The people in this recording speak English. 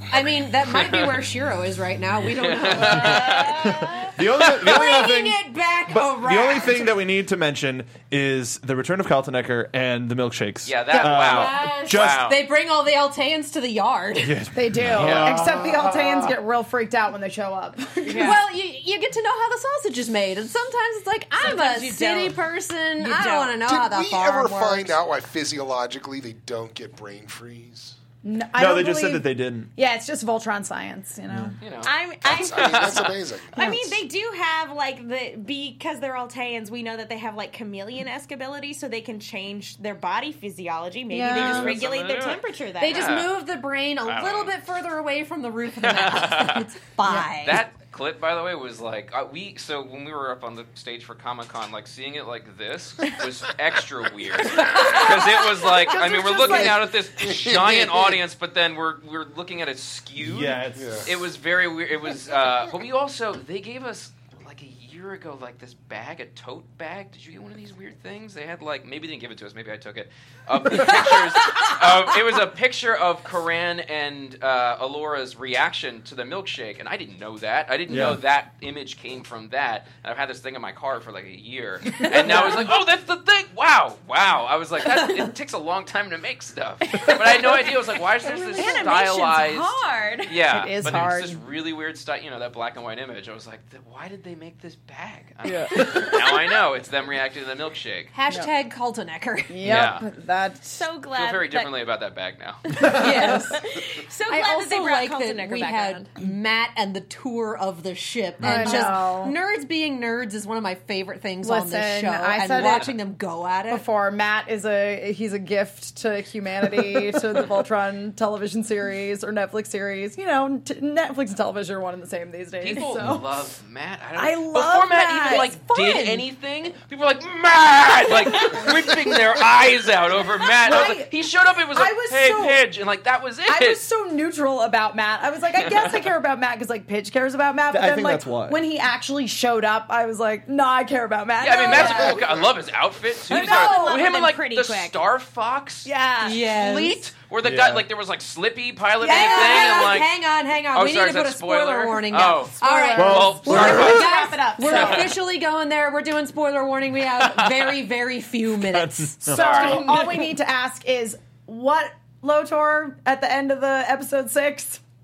I mean, that might be where Shiro is right now. We don't know. The only, the only other Bringing thing. it back But around. the only thing that we need to mention is the return of Kaltenecker and the milkshakes. Uh, Yeah, that. Yeah. Wow. Just Wow. They bring all the Alteans to the yard. They do. Except the Altaians get real freaked out when they show up. Well, you, you get to know how the sausage is made, and sometimes it's like I'm Sometimes a you city don't. person. I don't. don't want to know Ah, how Did the we farm ever works. find out why physiologically they don't get brain freeze? No, No, they just said that they didn't. Yeah, it's just Voltron science, you know. You know. I'm. I'm I mean, that's amazing. I mean, they do have like the because they're Altaians. We know that they have like chameleon esque abilities, so they can change their body physiology. Maybe they Yeah. just That's something regulate to their do it. temperature. That They just Yeah. move the brain a don't little know. bit further away from the roof of the mouth. it's fine. That clip, by the way, was like uh, we. So when we were up on the stage for Comic Con, like seeing it like this was extra weird because it was like I mean it's we're just looking like- out at this giant audience, but then we're we're looking at it skewed. Yeah, it's, Yeah. it was very weird. It was, uh, but we also they gave us like a year ago like this bag, a tote bag. Did you get one of these weird things? They had like maybe they didn't give it to us. Maybe I took it. Of the pictures. of, it was a picture of Coran and uh, Alora's reaction to the milkshake, and I didn't know that. I didn't Yeah. know that image came from that. And I've had this thing in my car for like a year, and now I was like, oh, that's the thing. Wow, wow. I was like, that, it takes a long time to make stuff, but I had no idea. I was like, why is there this animation's stylized? hard. Yeah, It is but hard. It's this really weird stuff, you know, that black and white image. I was like, "Th- why did they make this bag? Yeah. now I know it's them reacting to the milkshake. Hashtag Kaltenecker. Yep, Yeah. that's So I glad. feel very that- differently about that bag now. Yes. So glad I that they also like brought Kaltenegger that we back had around. Matt and the tour of the ship, I and just know. nerds being nerds is one of my favorite things on this Listen, show. I and said it watching them go at it. before Matt is a he's a gift to humanity to the Voltron television series or Netflix series. You know, t- Netflix and television are one and the same these days. People so. love Matt. I, don't, I Before love Matt even Matt. like It's fun. did anything, people were like Matt, like whipping their eyes out over Matt. I was Right. like, he showed up. It was I like, was hey, so- Pidge, and like that was it. I was so neutral about Matt. I was like, I guess I care about Matt because like Pidge cares about Matt. But I then think like that's why. when he actually showed up, I was like, Nah, I care about Matt. yeah, I mean, No, Matt's yeah. a cool guy. I love his outfit too. I He's know. got- I love him him and like pretty the quick. Star Fox. Yeah. Yes. fleet where the Yeah. guy like there was like Slippy piloting Hang a on, thing and hang on, like hang on, hang on. Oh, we need sorry, is to put that a spoiler, spoiler? warning. Oh. down. all right. Well, we're, sorry. guys, Wrap it up. we're So- officially going there. We're doing spoiler warning. We have very, very few minutes. So all we need to ask is what Lotor at the end of the episode six.